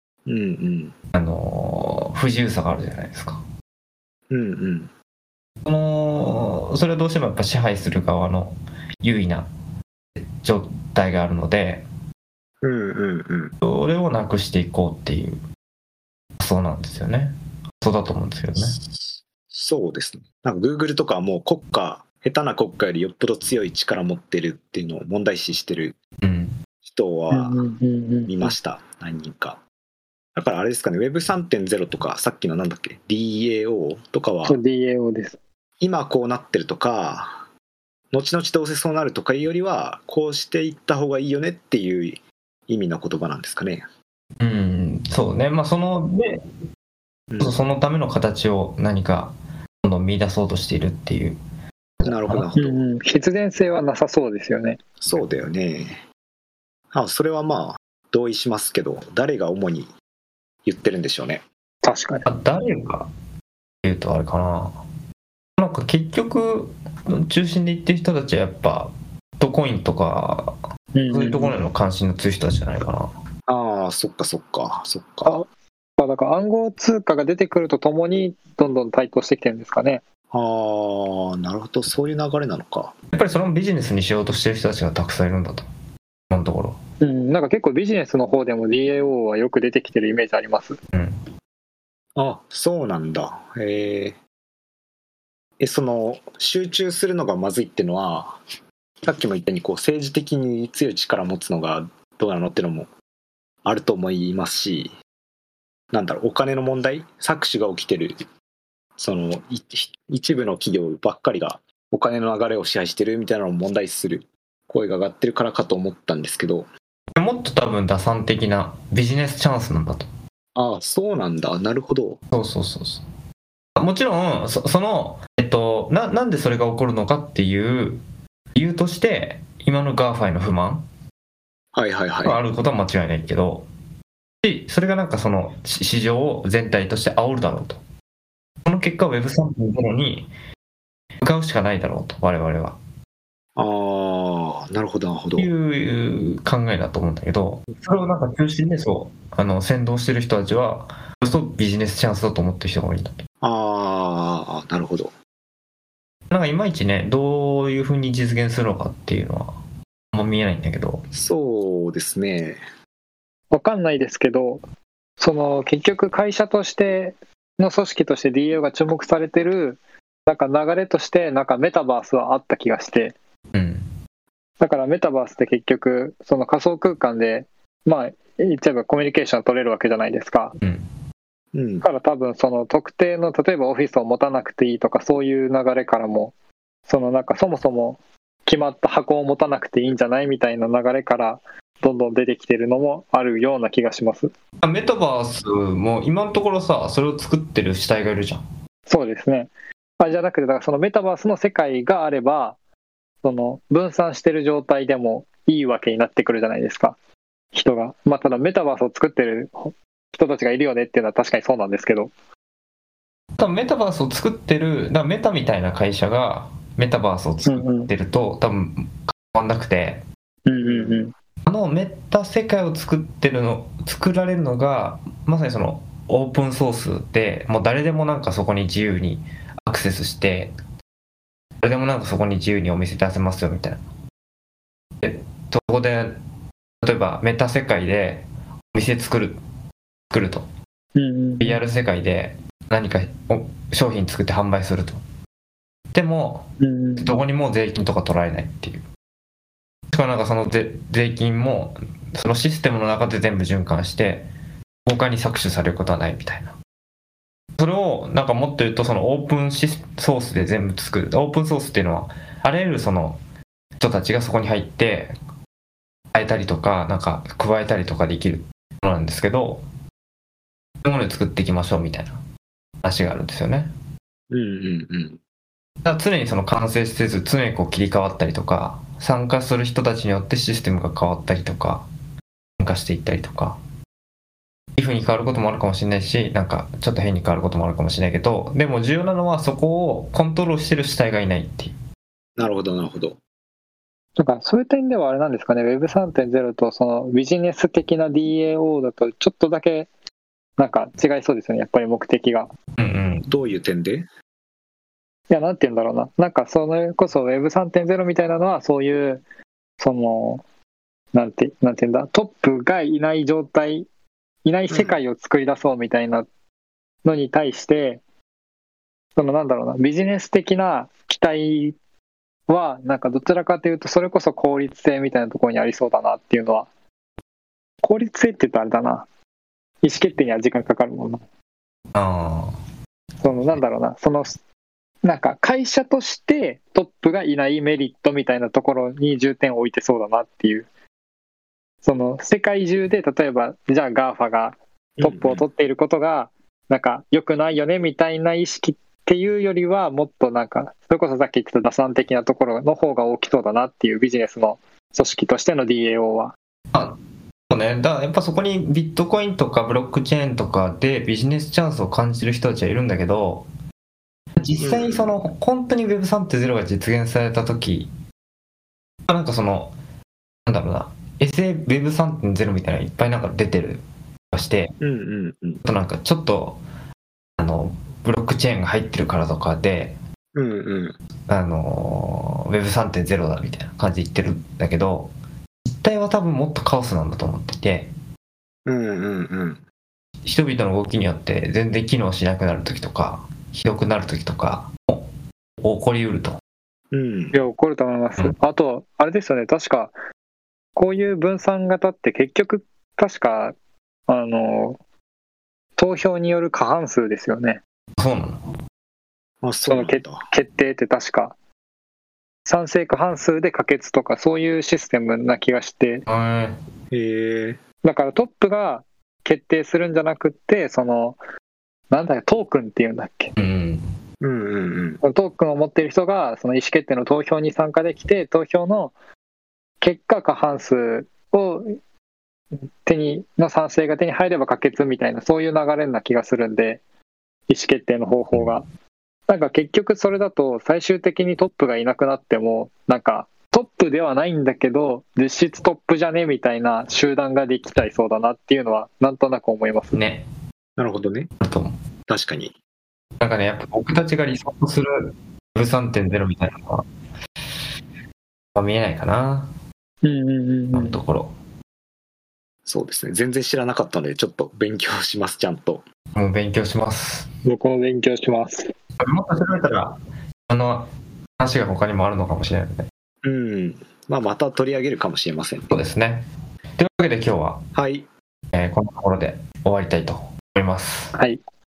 うんうんあのー不自由さがあるじゃないですかうんうんそのそれをどうしてもやっぱ支配する側の優位な状態があるのでうんうんうんそれをなくしていこうっていう発想なんですよね発想だと思うんですけどねそうですね。なんか Google とかはもう国家、下手な国家よりよっぽど強い力持ってるっていうのを問題視してるうん人はうんうん見ました、何人か。だからあれですかね、Web3.0 とか、さっきのなんだっけ、DAO とかはそ、う DAO です。今こうなってるとか、後々どうせそうなるとかいうよりはこうしていった方がいいよねっていう意味の言葉なんですかね。うん、そうね、まあ、そので、うんそうそのための形を何かどんどん見出そうとしているっていう。なるほどなるほど。うん、必然性はなさそうですよね。そうだよね。あそれはまあ同意しますけど誰が主に言ってるんでしょうね。確かに。あ誰がっていうとあれかな。なんか結局、中心で言ってる人たちはやっぱ、ビットコインとか、うんそういうところへの関心の強い人たちじゃないかな。ああそっかそっかそっか。まあだから暗号通貨が出てくるとともにどんどん台頭してきてるんですかね。ああなるほどそういう流れなのか。やっぱりそれもビジネスにしようとしてる人たちがたくさんいるんだと。今のところ。うん、なんか結構ビジネスの方でも DAO はよく出てきてるイメージあります。あそうなんだ。えーえその集中するのがまずいってのはさっきも言ったようにこう政治的に強い力を持つのがどうなのってのもあると思いますしなんだろうお金の問題搾取が起きてるそのい一部の企業ばっかりがお金の流れを支配してるみたいなのを問題視する声が上がってるからかと思ったんですけどもっと多分打算的なビジネスチャンスなんだと。ああそうなんだなるほどそうそうそうそう。もちろん、そその、えっとな、なんでそれが起こるのかっていう理由として、今の GAFA への不満はいはいはいがあることは間違いないけど、しそれがなんかそのし市場を全体として煽るだろうと。その結果、Web3.0 に向かうしかないだろうと、我々は。ああなるほどなるほどいう考えだと思うんだけど、それをなんか中心でそう、あの、先導してる人たちは、そうするとビジネスチャンスだと思ってる人が多いんだと。ああ、なるほど。なんかいまいちね、どういうふうに実現するのかっていうのは、あんま見えないんだけど、そうですね。わかんないですけど、その結局会社としての組織として DAO が注目されてるなんか流れとしてなんかメタバースはあった気がして、うん。だからメタバースって結局その仮想空間でまあ言っちゃえばコミュニケーションを取れるわけじゃないですか。うんだ。から多分その特定の例えばオフィスを持たなくていいとかそういう流れからもそのなんかそもそも決まった箱を持たなくていいんじゃないみたいな流れからどんどん出てきてるのもあるような気がしますあメタバースも今のところさ、それを作ってる主体がいるじゃん。そうですねあじゃなくてだからそのメタバースの世界があればその分散してる状態でもいいわけになってくるじゃないですか人がまあただメタバースを作ってる人たちがいるよねっていうのは確かにそうなんですけど多分メタバースを作ってる、だからメタみたいな会社がメタバースを作うんってると、多分変わんなくて、うんうんあのメタ世界を作ってるの作られるのがまさにそのオープンソースでもう誰でもなんかそこに自由にアクセスして誰でもなんかそこに自由にお店出せますよみたいな。でそこで例えばメタ世界でお店作る作るとうんリアル世界で何かお商品作って販売すると。でもうんどこにも税金とか取られないっていう。しかもなんかその税税金も、そのシステムの中で全部循環して、他に搾取されることはないみたいな。それを、なんかもっと言うと、そのオープンシスソースで全部作る。オープンソースっていうのは、あらゆるその人たちがそこに入って、変えたりとか、なんか加えたりとかできるものなんですけど、そういうもので作っていきましょうみたいな話があるんですよね。うんうんうん。だから常にその完成せず常にこう切り替わったりとか参加する人たちによってシステムが変わったりとか変化していったりとかいうふうに変わることもあるかもしれないしなんかちょっと変に変わることもあるかもしれないけどでも重要なのはそこをコントロールしてる主体がいないっていうなるほどなるほど。なんかそういう点ではあれなんですかね、Web3.0 とそのビジネス的な DAO だとちょっとだけなんか違いそうですよね、やっぱり目的が。うんどういう点でいや、なんて言うんだろうな、なんかそれこそ Web3.0 みたいなのはそういう、その、なんて、なんて言うんだ、トップがいない状態、いない世界を作り出そうみたいなのに対して、そのなんだろうな、ビジネス的な期待は、なんかどちらかというと、それこそ効率性みたいなところにありそうだなっていうのは、効率性って言うとあれだな、意思決定には時間かかるもんな。あそのなんだろうな、そのなんか会社としてトップがいないメリットみたいなところに重点を置いてそうだなっていう。その世界中で例えばじゃあ GAFA がトップを取っていることがなんか良くないよねみたいな意識っていうよりはもっとなんかそれこそさっき言ってた打算的なところの方が大きそうだなっていうビジネスの組織としての DAO は。そうね、だからやっぱそこにビットコインとかブロックチェーンとかでビジネスチャンスを感じる人たちはいるんだけど実際にその本当に Web3.0 が実現された時なんかそのなんだろうな SAWeb3.0 みたいなのいっぱいなんか出てるとしてうんうんうんあとなんかちょっとあのブロックチェーンが入ってるからとかでうんうんあの Web3.0 だみたいな感じで言ってるんだけど実態は多分もっとカオスなんだと思っていて。うんうんうん人々の動きによって全然機能しなくなる時とかひどくなる時とかも起こりうるとうんいや、怒ると思いますうん。あと、あれですよね、確か、こういう分散型って結局、確か、あの、投票による過半数ですよね。そうなのあそうなんだそ決定って確か。賛成過半数で可決とか、そういうシステムな気がして、へへえだからトップが決定するんじゃなくって、その、なんだよ、トークンっていうんだっけ。えうんうんうんうんトークンを持っている人がその意思決定の投票に参加できて投票の結果過半数を手にの賛成が手に入れば可決みたいなそういう流れな気がするんで意思決定の方法がなんか結局それだと最終的にトップがいなくなってもなんかトップではないんだけど実質トップじゃねみたいな集団ができちゃいそうだなっていうのはなんとなく思いますねなるほどねあと思う確かになんかねやっぱ僕たちが理想とする Web3.0 みたいなのはまあ見えないかなうんうんうん今のところそうですね全然知らなかったのでちょっと勉強しますちゃんともう勉強します僕も勉強しますもっと調べたらあの話が他にもあるのかもしれないのでうんまあまた取り上げるかもしれませんねそうですねというわけで今日は、はいえーこんなところで終わりたいと思いますはい